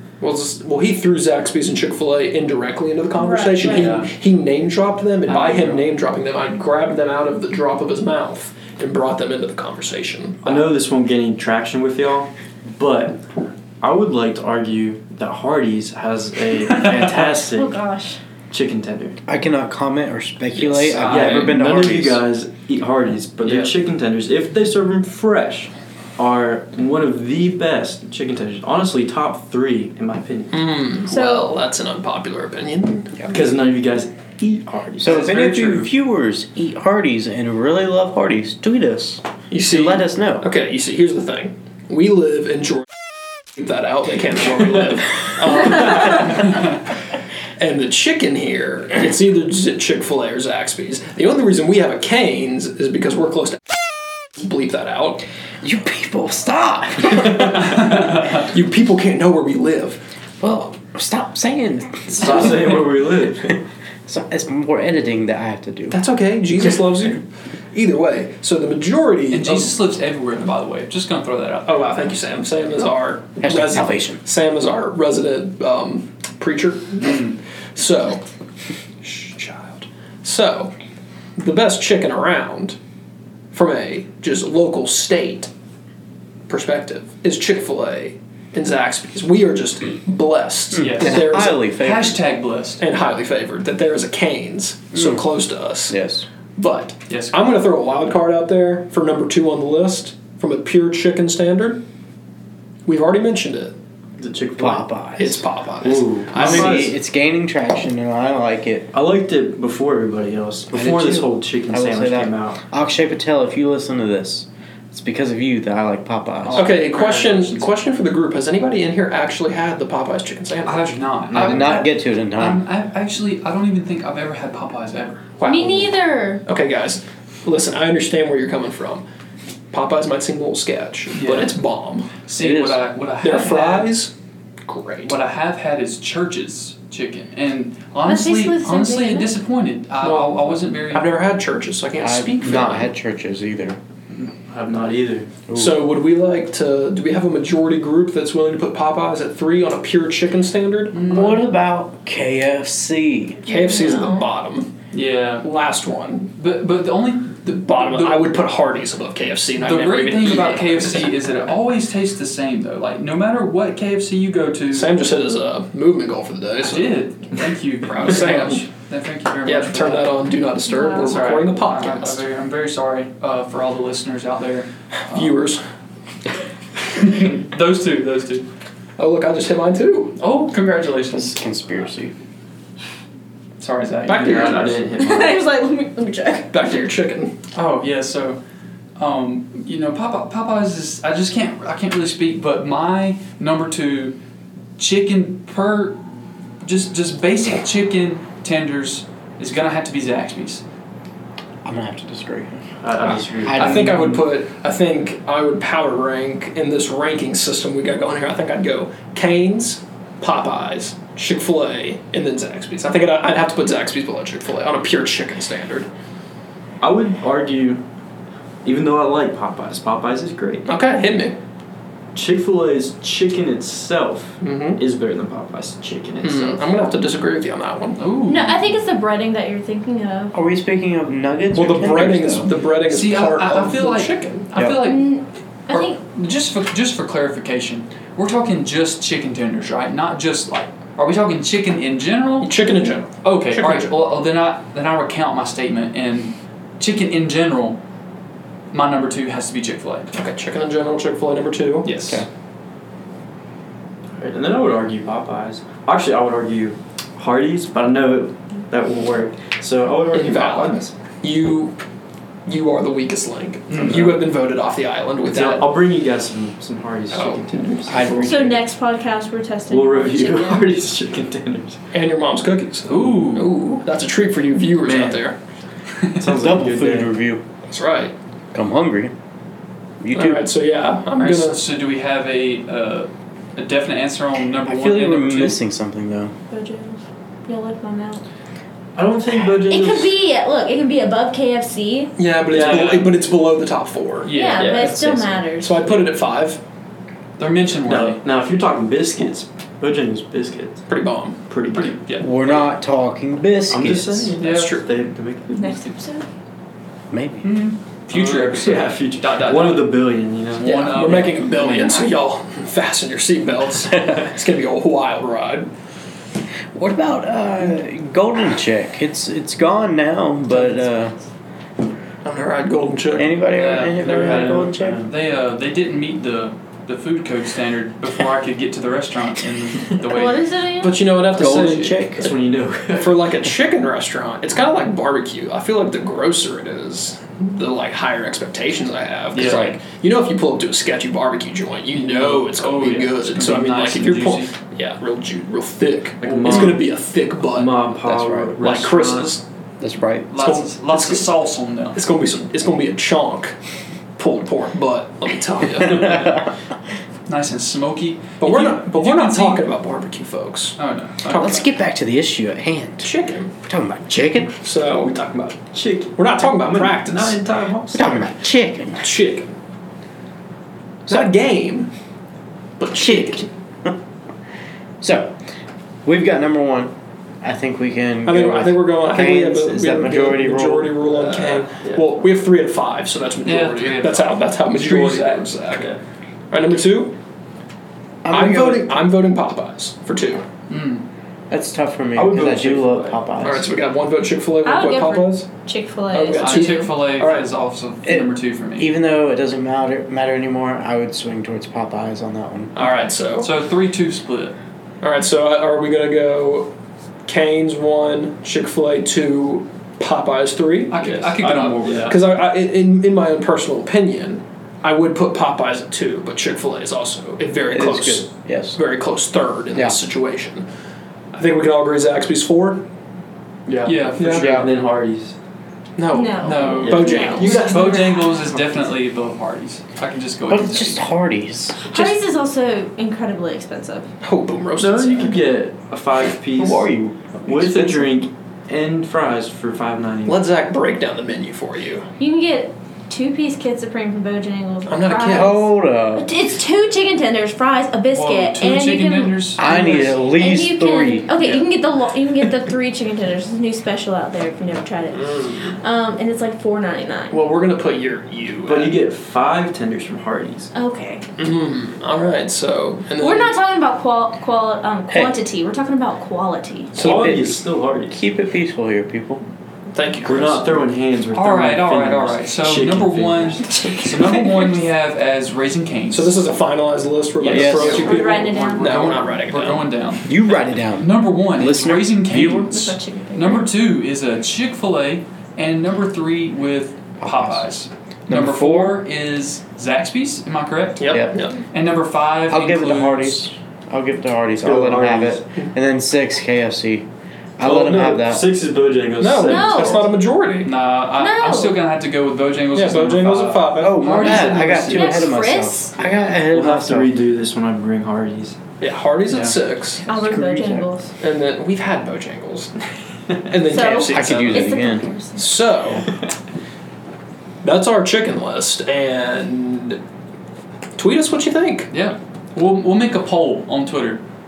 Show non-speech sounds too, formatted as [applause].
Well, s- well, he threw Zaxby's and Chick Fil A indirectly into the conversation. right. he Yeah. he name dropped them, and I by him know. name dropping them, I grabbed them out of the drop of his mouth and brought them into the conversation. I know this won't get any traction with y'all, but I would like to argue that Hardee's has a fantastic Oh gosh. chicken tender. I cannot comment or speculate. Yes, I've I- never been to none Hardee's. of you guys eat Hardee's, but Yeah. their chicken tenders, if they serve them fresh, are one of the best chicken tenders. Honestly, top three in my opinion. So- Hmm, well, that's an unpopular opinion. Because none of you guys eat Hardee's. So That if is any very of you true. viewers eat Hardee's and really love Hardee's, tweet us. You see, Let us know. Okay, you see, here's the thing: we live in Georgia. Keep that out. They can't know where we live. Um, and the chicken here, it's either Chick Fil A or Zaxby's. The only reason we have a Canes is because we're close to. Bleep that out. You people, stop! You people can't know where we live. well, stop saying. [laughs] Stop saying where we live. So it's more editing that I have to do. That's okay. Jesus loves you. Either way, so the majority. And of- Jesus lives everywhere, by the way. Just gonna throw that out. oh wow! Thank you, Sam. Sam is our Oh. Hashtag resi- salvation. Sam is our resident um, preacher. so, shh, child. So, the best chicken around, from a just local state perspective, is Chick Fil A and Zaxby's. We are just blessed. Yes. that there is a- Highly favored. Hashtag blessed. and highly favored that there is a Canes so Mm. close to us. yes. But Yes. I'm going to throw a wild card out there for number two on the list from a pure chicken standard. We've already mentioned it. The Chick Fil A. Popeyes. It's Popeyes. Ooh. I I mean, mean, Popeyes. it's gaining traction and I like it. I liked it before everybody else. Before did this too. whole chicken I will say sandwich that. came out. Akshay Patel, if you listen to this, it's because of you that I like Popeyes. okay. Question question for the group: Has anybody in here actually had the Popeyes chicken sandwich? I have not. I did not get to it in time. Um, I'm, Um, I actually, I don't even think I've ever had Popeyes ever. Wow. Me [laughs] neither. Okay, guys, listen. I understand where you're coming from. Popeyes might seem a little sketch, but Yeah. it's bomb. See It what is. I what I Their have fries, great. Had, what I have had is Church's chicken, and basically honestly, the same honestly, thing, isn't it? disappointed. I, Well, I, I wasn't very. I've never had churches, so I can't speak I've for not them. had churches either. I've not either. So would we like to? Do we have a majority group that's willing to put Popeyes at three on a pure chicken standard? Mm. What about KFC? KFC is at the No. bottom, yeah, last one, but but the only the bottom. The, I would put Hardee's above KFC. And I've the never great even thing eaten about it. [laughs] KFC is that it always tastes the same though. Like no matter what KFC you go to, Sam just hit his uh, movement goal for the day. I So did. Thank you, Proud of very [laughs] Sam. much. Th- Thank you very yeah, much. for turn that on. Do not disturb. Wow. We're Sorry. recording the I- I- I'm podcast. very, I'm very sorry uh, for all the listeners out there. [laughs] Viewers. Those two, those two. Oh look, I just hit mine too. Oh, congratulations. This is conspiracy. Sorry, Zach. Back to you your did I not- didn't hit mine. I was like, let me, let me check. Back to your chicken. Oh yeah, so um, you know, Popeye, Popeyes is I just can't I can't really speak, but my number two chicken per just just basic chicken tenders is gonna have to be Zaxby's. I'm gonna have to disagree. I, I disagree. I- I think I would put. I think I would power rank in this ranking system we got going here. I think I'd go Canes, Popeyes, Chick Fil A, and then Zaxby's. I think I'd, I'd have to put Zaxby's below Chick Fil A on a pure chicken standard. I would argue, even though I like Popeyes, Popeyes is great. Okay, hit me. Chick Fil A's chicken itself Mhm. is better than Popeye's chicken Mm, itself. I'm gonna have to disagree with you on that one. Ooh. No, I think it's the breading that you're thinking of. Are we speaking of nuggets? Well, or the tenders, breading is [laughs] though? the breading is See, I, part I, I of feel the like chicken. I feel like Mm, I Or- think just for just for clarification, we're talking just chicken tenders, right? Not just like are we talking chicken in general? Chicken in general. Okay, Chicken all in right. general. Well, well, then I then I recount my statement and chicken in general. My number two has to be Chick Fil A. Okay, chicken in general. Chick Fil A number two. Yes. Okay. Right, And then I would argue Popeye's. Actually, I would argue Hardee's, but I know that will work. So I would argue Invalid. Popeye's. You, you are the weakest link. You have been voted off the island with So that. I'll bring you guys some, some Hardee's Oh. chicken tenders. I agree. so. Next podcast, we're testing. We'll review chicken. [laughs] Hardee's chicken tenders. and your mom's cookies. Ooh. Ooh, that's a treat for you viewers Man. out there. Sounds like a Double good food day. review. That's right. I'm hungry. You All too. right, so yeah, I'm All right, so, gonna. so do we have a uh, a definite answer on number I one feel like and we're number two? missing something though. Bojangles. Y'all left my mouth. I don't think Bojangles. It could be look. It could be above KFC. Yeah, but it's Yeah. below, but it's below the top four. Yeah, Yeah. yeah, but it that's- still that's- matters. So I put it at five. They're mentioned No, worthy. now if you're talking biscuits, Bojangles biscuits, Pretty bomb. pretty Pretty. good. Yeah. We're not talking biscuits. I'm just saying. Yeah. That's true. They, they make good Next episode. Maybe. Hmm. Future Uh, episode. Yeah, future. Dot, dot, One dot. of the billion, you know. Yeah. One Yeah, up. we're making a billion, so y'all [laughs] fasten your [laughs] seatbelts. it's gonna be a wild ride. What about uh, Golden Check? It's it's gone now, but uh, I'm gonna ride Golden Chicken. anybody Yeah, anybody never had had Golden it. Check? They uh they didn't meet the the food code standard before I could get to the restaurant and the way. What is it again? But you know what I have to Golden say? Check. That's when you know. For like a chicken restaurant, it's kind of like barbecue. I feel like the grosser it is, the like higher expectations I have. 'Cause, Yeah. like you know, if you pull up to a sketchy barbecue joint, you know it's gonna Oh, be yeah. good. It's gonna so I be mean, nice like if and you're pulling, juicy. yeah, real ju- real thick. Like it's mom- gonna be a thick bun, Mom, pop. That's right. Like like Chris's. That's right. Lots, of, lots of sauce on them. It's gonna be some. It's gonna be a chunk pulled pork butt. Let me tell [laughs] you. Nice and smoky. But If we're you- not. But if you we're not can see- talking about barbecue, folks. Oh no. Talk Let's get back to the issue at hand. Chicken. We're talking about chicken. So We're we're talking about chicken. not talking about Not practice. in time. We're talking about chicken. Chicken. It's not game, but chicken. Chicken. so, we've got number one. I think we can. I go think, I with think we're going. I think we have Canes. a, Is we have that a majority rule? majority rule on Uh, Kane. yeah. Well, we have three out of five, so that's majority. three out of that's how. That's how majority works. Zach. Okay. All right, number two. I'm, I'm, gonna go with- voting. I'm voting Popeyes for two. Mm. That's tough for me I would because I vote do love Chick-fil-A. Popeyes. All right, so we got one vote Chick Fil A, I one would vote go for- Popeyes. Chick Fil Oh, A. yeah. Uh, Chick Fil A All right. is also It- number two for me. Even though it doesn't matter matter anymore, I would swing towards Popeyes on that one. All right, so So three two split. all right, so uh, are we gonna go? Canes one, Chick Fil A two, Popeyes three. I could Yes. I could get on board with Yeah. that. Because I, I, in in my own personal opinion, I would put Popeyes at two, but Chick Fil A is also a very It is close, good. Yes. very close third in Yeah. this situation. I think we can all agree Zaxby's four. Yeah. Yeah, for Yeah. sure. Yeah. And then Hardee's. No, No. No. Yeah. Bojangles. You guys- Bojangles is definitely above Hardee's. I can just go. But with it's that. just Hardee's. Hardee's is also incredibly expensive. Oh, boom roasted. So you Zax. could get a five piece you? with a drink and fries for five ninety. Let Zach break down the menu for you. You can get two piece Kid Supreme from Bojangles. I'm not a fries. kid. Hold up. It's two chicken tenders, fries, a biscuit, Whoa, two and chicken you can. tenders. I need at and you least can- three. Okay, Yeah. you can get the lo- you can get the three chicken tenders. It's a new special out there if you never tried it. Um, and it's like four ninety nine. Well, we're gonna put your you. But you at- get five tenders from Hardee's. Okay, Mm, all right, so and then, we're not talking about qual, qual um, Hey. quantity. We're talking about quality. So Quality it- is still Hardee's. Keep it peaceful here, people. Thank you. We're Chris. not throwing hands. We're All throwing right, all right, fingers. all right. So Chicken number one, fingers. so number one we have as Raising Cane's. So this is a finalized list. We're gonna Yes. throw Yes. at you We're people. writing it down. No, we're not writing it We're down. going down. You write it down. Number one is Listener, Raising viewer. It's Cane's. about chicken tenders. Number two is a Chick Fil A, and number three with Popeyes. Number Number four is Zaxby's. Am I correct? Yep. Yep. yep. And number five. I'll give it to includes- Hardee's. I'll give it to Hardee's. Go I'll let them have Hardee's. it. And then six KFC. I Oh, let them no, have that. Six is Bojangles. No, seven No. that's not a majority. Nah, I, No. I'm still gonna have to go with Bojangles. Yeah, as number Bojangles at five. Oh my Hardee's bad! and I got Hardee's. too ahead of Yes, myself. I got ahead We'll of have to myself. redo this when I bring Hardee's. Yeah, Hardee's Yeah. at six, I'll go to Screw you, Bojangles. and then we've had [laughs] Bojangles, and then So- KFC. I could use It's it the again. comparison. So that's our chicken list, and Tweet us what you think. Yeah, we'll, we'll make a poll on Twitter.